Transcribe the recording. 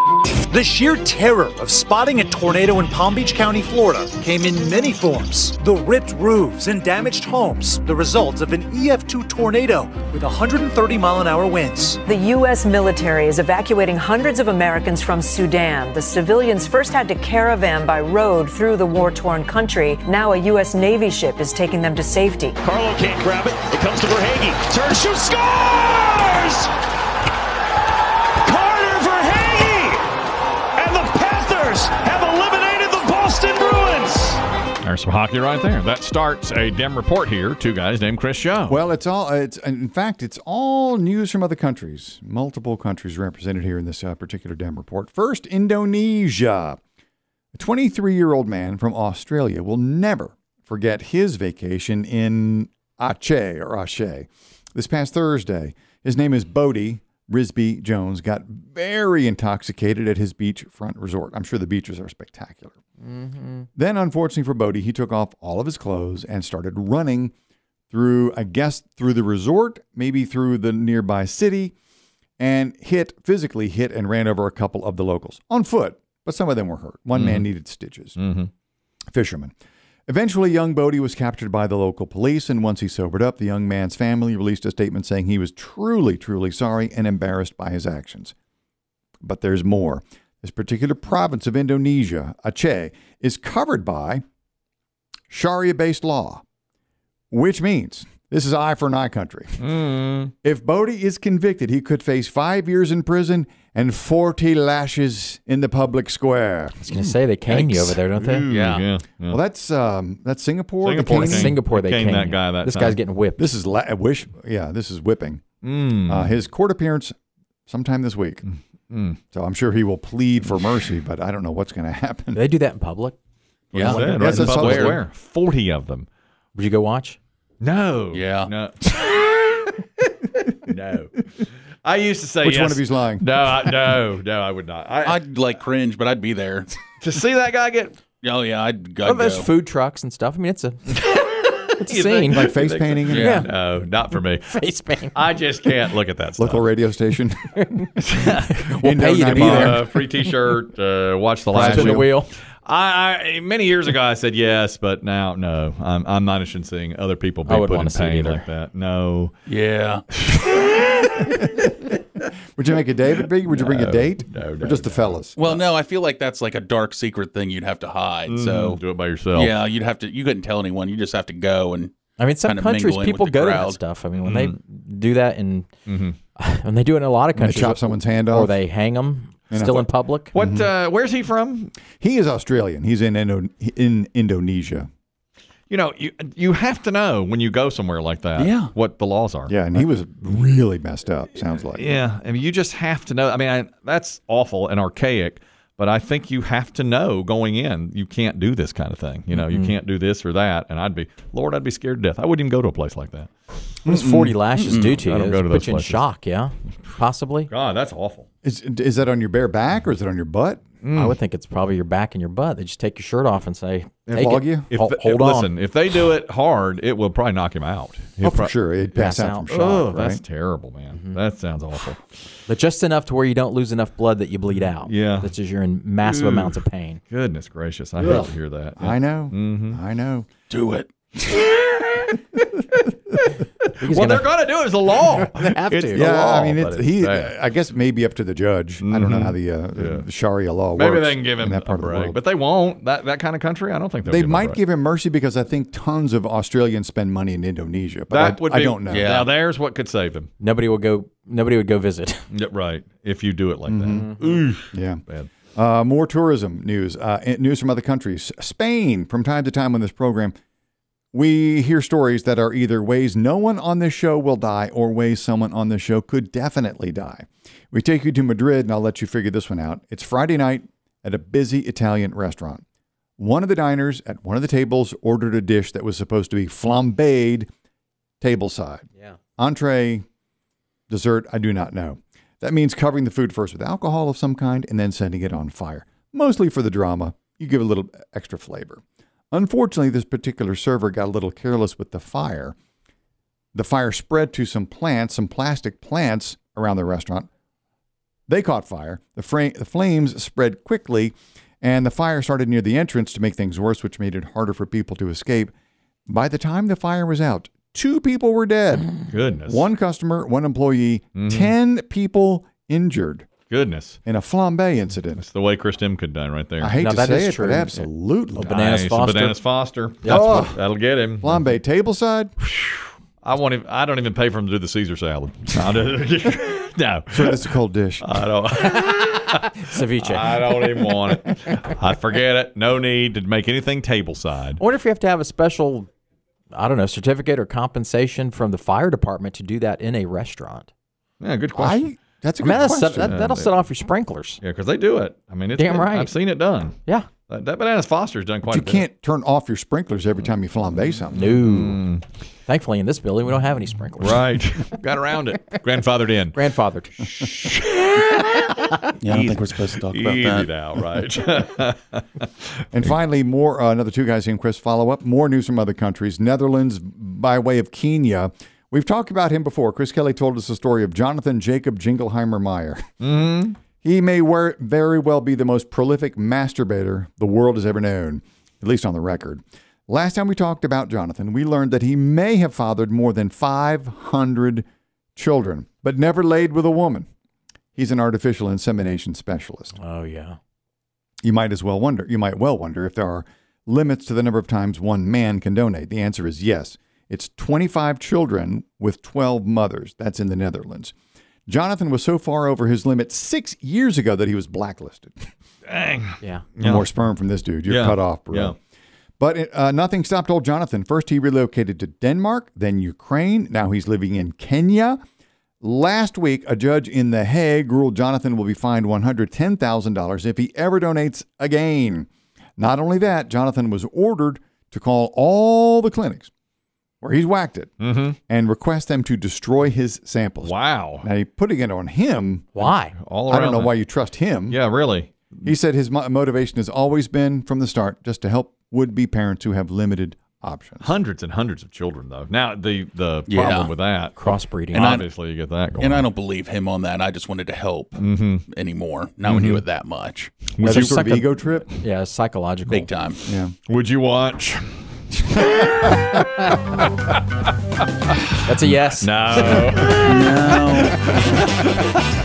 The sheer terror of spotting a tornado in Palm Beach County, Florida, came in many forms. The ripped roofs and damaged homes, the result of an EF2 tornado with 130 mile an hour winds. The U.S. military is evacuating hundreds of Americans from Sudan. The civilians first had to caravan by road through the war torn country. Now a U.S. Navy ship is taking them to safety. Carlo can't grab it. It comes to Verhage. Turns, shoots, scores! Carter Verhage! And the Panthers have eliminated the Boston Bruins! There's some hockey right there. That starts a dim report here. Two guys named Chris Show. Well, it's all. It's in fact, it's all news from other countries. Multiple countries represented here in this uh, particular damn report. First, Indonesia. A 23-year-old man from Australia will never forget his vacation in Aceh or Aceh. This past Thursday, his name is Bodie Risby Jones. Got very intoxicated at his beachfront resort. I'm sure the beaches are spectacular. Then, unfortunately for Bodie, he took off all of his clothes and started running through, I guess, through the resort, maybe through the nearby city, and hit, physically hit and ran over a couple of the locals on foot, but some of them were hurt. One man needed stitches. Fisherman. Eventually, young Bodie was captured by the local police, and once he sobered up, the young man's family released a statement saying he was truly, truly sorry and embarrassed by his actions. But there's more. This particular province of Indonesia, Aceh, is covered by Sharia based law, which means this is eye for an eye country. If Bodie is convicted, he could face five years in prison and 40 lashes in the public square. I was going to say they cane you over there, don't they? yeah. yeah, Well, that's um, that's Singapore. the Singapore King- cane. Singapore, they They caned cane that you. guy that This time. guy's getting whipped. This is la- I wish. Yeah, this is whipping. Uh, his court appearance sometime this week. So I'm sure he will plead for mercy, but I don't know what's going to happen. they do that in public? Yeah. Right in Yes, the that's public somewhere. square. 40 of them. Would you go watch? No. Yeah. No. no. I used to say Which one yes. of you's lying? No, I, no, no, I would not. I, I'd like cringe, but I'd be there. to see that guy get Oh yeah, I'd, I'd Oh, there's go. food trucks and stuff. I mean, it's a It's a scene. Like face painting and- Yeah, no, not for me. Face paint. I just can't look at that stuff. Local radio station. we'll pay you to be there. Uh, free T-shirt. Uh, watch the live Spin the show. wheel. I, I many years ago I said yes, but now no. I'm I'm not interested in seeing other people be I wouldn't put in wanna see it pain either. like that. No, Yeah. Would you make a David big? Would you bring a date? no, or no, just the fellas? Well, no, I feel like that's like a dark secret thing you'd have to hide. So do it by yourself. yeah, you'd have to. You couldn't tell anyone. You just have to go and I mean, some Kinda countries mingle in people with the go to crowd. that stuff. I mean, when Mm-hmm. they do that in, when they do it in a lot of They countries, chop someone's hand off. or they hang them still in public. What? Uh, where's he from? He is Australian. He's in Indo- in Indonesia. You know, you you have to know when you go somewhere like that. Yeah. What the laws are. Yeah, and he was really messed up. Sounds like. Yeah, I mean, you just have to know. I mean, I, that's awful and archaic, but I think you have to know going in. You can't do this kind of thing. You know, Mm-hmm. you can't do this or that. And I'd be, Lord, I'd be scared to death. I wouldn't even go to a place like that. What does forty lashes do to you? I don't It go to put those you in places. shock. Yeah, possibly. God, that's awful. Is is that on your bare back or is it on your butt? Mm. I would think it's probably your back and your butt. They just take your shirt off and say, They "Take flog it. you? If Hol- th- hold if- on. Listen, if they do it hard, it will probably knock him out. He'll Oh, for pro- sure, it'd pass, Pass out, out. from shock. Oh, right? Mm-hmm. that's terrible, man. That sounds awful. But just enough to where you don't lose enough blood that you bleed out. Yeah. That's just you're in massive amounts of pain. Goodness gracious, I hate to hear that. I know. I know. do it. He's Well, gonna- they're gonna do it. It's the law. they have it's to. the Yeah, law, I mean, but it's, he. uh, bad. I guess maybe up to the judge. I don't know how the, uh, the Sharia law works. Maybe they can give him in that a part of the break, world. but they won't. That that kind of country, I don't think they'll they give him a might break. give him mercy because I think tons of Australians spend money in Indonesia. But That I, would I be- don't know. Yeah. Now there's what could save him. nobody will go. Nobody would go visit. Yeah, right. If you do it like Mm-hmm. that. Oof. Yeah. Bad. Uh, more tourism news. Uh, and news from other countries. Spain, from time to time on this program, we hear stories that are either ways no one on this show will die or ways someone on this show could definitely die. We take you to Madrid, and I'll let you figure this one out. It's Friday night at a busy Italian restaurant. One of the diners at one of the tables ordered a dish that was supposed to be flambéed tableside. Yeah. Entree, dessert, I do not know. That means covering the food first with alcohol of some kind and then setting it on fire, mostly for the drama. You give a little extra flavor. Unfortunately, this particular server got a little careless with the fire. The fire spread to some plants, some plastic plants around the restaurant. They caught fire. The, fra- the flames spread quickly, and the fire started near the entrance to make things worse, which made it harder for people to escape. By the time the fire was out, two people were dead. Goodness. One customer, one employee, Mm-hmm. 10 people injured Goodness. in a flambe incident. That's the way Chris Dim could die right there. I hate Now, to that say is it, true. but absolutely. Open- Bananas Nice. Foster. Bananas Foster. That's what, that'll get him. Flambe tableside? I won't. Even, I don't even pay for him to do the Caesar salad. I'll do- no, That's a cold dish. Uh, I don't. Ceviche. I I don't even want it. I forget it. No need to make anything tableside. wonder if you have to have a special, I don't know, certificate or compensation from the fire department to do that in a restaurant. Yeah, good question. I, that's I a good mean, that's question. set, that, that'll set off your sprinklers. yeah, because they do it. I mean, it's Damn been- right. I've seen it done. Yeah. That, that bananas Foster's done quite. you a bit. can't turn off your sprinklers every time you flambe something. No. Thankfully, in this building, we don't have any sprinklers. Right. Got around it. Grandfathered in. Grandfathered. Yeah, I don't think we're supposed to talk about Easy that. now, right? And finally, more uh, another two guys named Chris follow up. More news from other countries. Netherlands by way of Kenya. We've talked about him before. Chris Kelly told us the story of Jonathan Jacob Jingleheimer Meyer. He may wer- very well be the most prolific masturbator the world has ever known, at least on the record. Last time we talked about Jonathan, we learned that he may have fathered more than 500 children, but never laid with a woman. He's an artificial insemination specialist oh, yeah. you might as well wonder you might well wonder if there are limits to the number of times one man can donate the answer is yes it's 25 children with 12 mothers that's in the netherlands jonathan was so far over his limit six years ago that he was blacklisted Yeah. No more sperm from this dude you're Yeah. cut off bro Yeah. but uh, nothing stopped old Jonathan. First, he relocated to Denmark, then Ukraine. Now he's living in Kenya. Last week, a judge in The Hague ruled Jonathan will be fined $110,000 if he ever donates again. Not only that, Jonathan was ordered to call all the clinics where he's whacked it and request them to destroy his samples. wow. Now, you're putting it on him. Why? All around I don't know that. why you trust him. Yeah, really. He said his mo- motivation has always been from the start just to help would be parents who have limited options. Hundreds and hundreds of children, though. Now, the, the Yeah. problem with that, Crossbreeding. And I- obviously, you get that going. And I don't believe him on that. I just wanted to help anymore. Now we knew it that much. Was you- some sort of Suck the- ego trip? yeah, it's psychological. Big time. Yeah. Would you watch? That's a yes. No.